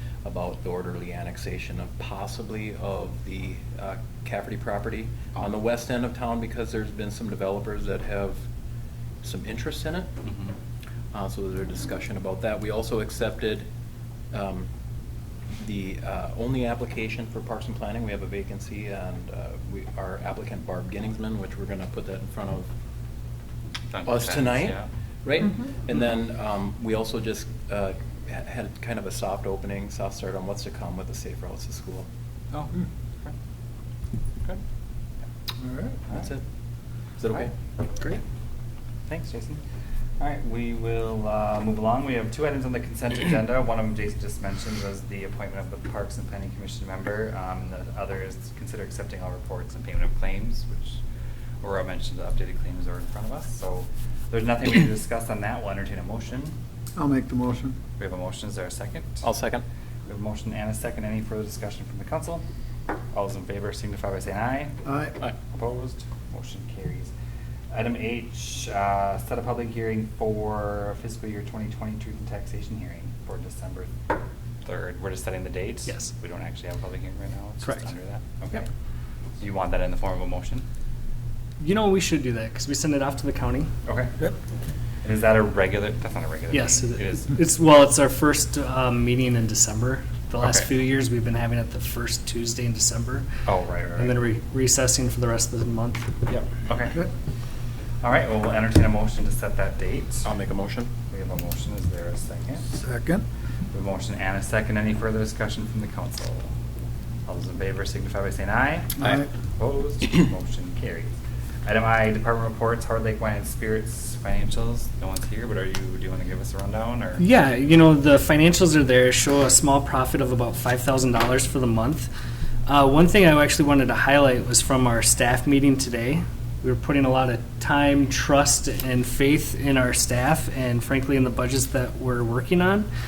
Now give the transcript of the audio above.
about the orderly annexation of possibly of the uh, Cafferty property on the west end of town because there's been some developers that have some interest in it. Mm-hmm. Uh, So there's a discussion about that. We also accepted um, the uh, only application for Parks and Planning. We have a vacancy, and uh, we, our applicant Barb Ginningsman, which we're going to put that in front of Done us consent, tonight, yeah. right? Mhm. And then um, we also just uh, ha- had kind of a soft opening, soft start on what's to come with the Safe Routes to School. Oh, Hmm. okay. Good. All right. That's it. Is that okay? Great. Thanks, Jason. All right, we will uh, move along. We have two items on the consent agenda. One of them Jason just mentioned was the appointment of the Parks and Planning Commission member. Um, The other is to consider accepting all reports and payment of claims, which Aurora mentioned, the updated claims are in front of us. So there's nothing we can discuss on that. We'll entertain a motion. I'll make the motion. We have a motion. Is there a second? I'll second. We have a motion and a second. Any further discussion from the council? All those in favor signify by saying aye. Aye. Aye. Opposed? Motion carries. Item H, uh, set a public hearing for fiscal year 2020 truth and taxation hearing for December 3rd. We're just setting the date? Yes. We don't actually have a public hearing right now? It's just Correct. under that? Okay. Yep. Do you want that in the form of a motion? You know, we should do that because we send it off to the county. Okay. And Is that a regular, that's not a regular? Yes, meeting. it It is. is. It's, well, it's our first um, meeting in December. The last Okay. few years, we've been having it the first Tuesday in December. Oh, right, right, right. And then re- recessing for the rest of the month. Yep. Okay. All right, well, we'll entertain a motion to set that date. I'll make a motion. We have a motion. Is there a second? Second. The motion and a second. Any further discussion from the council? All those in favor signify by saying aye. Aye. Aye. Opposed, motion carries. Item I, department reports, Hard Lake Wine and Spirits financials. No one's here, but are you, do you want to give us a rundown or? Yeah, you know, the financials are there, show a small profit of about $5,000 for the month. Uh, One thing I actually wanted to highlight was from our staff meeting today. We were putting a lot of time, trust, and faith in our staff, and frankly, in the budgets that we're working on.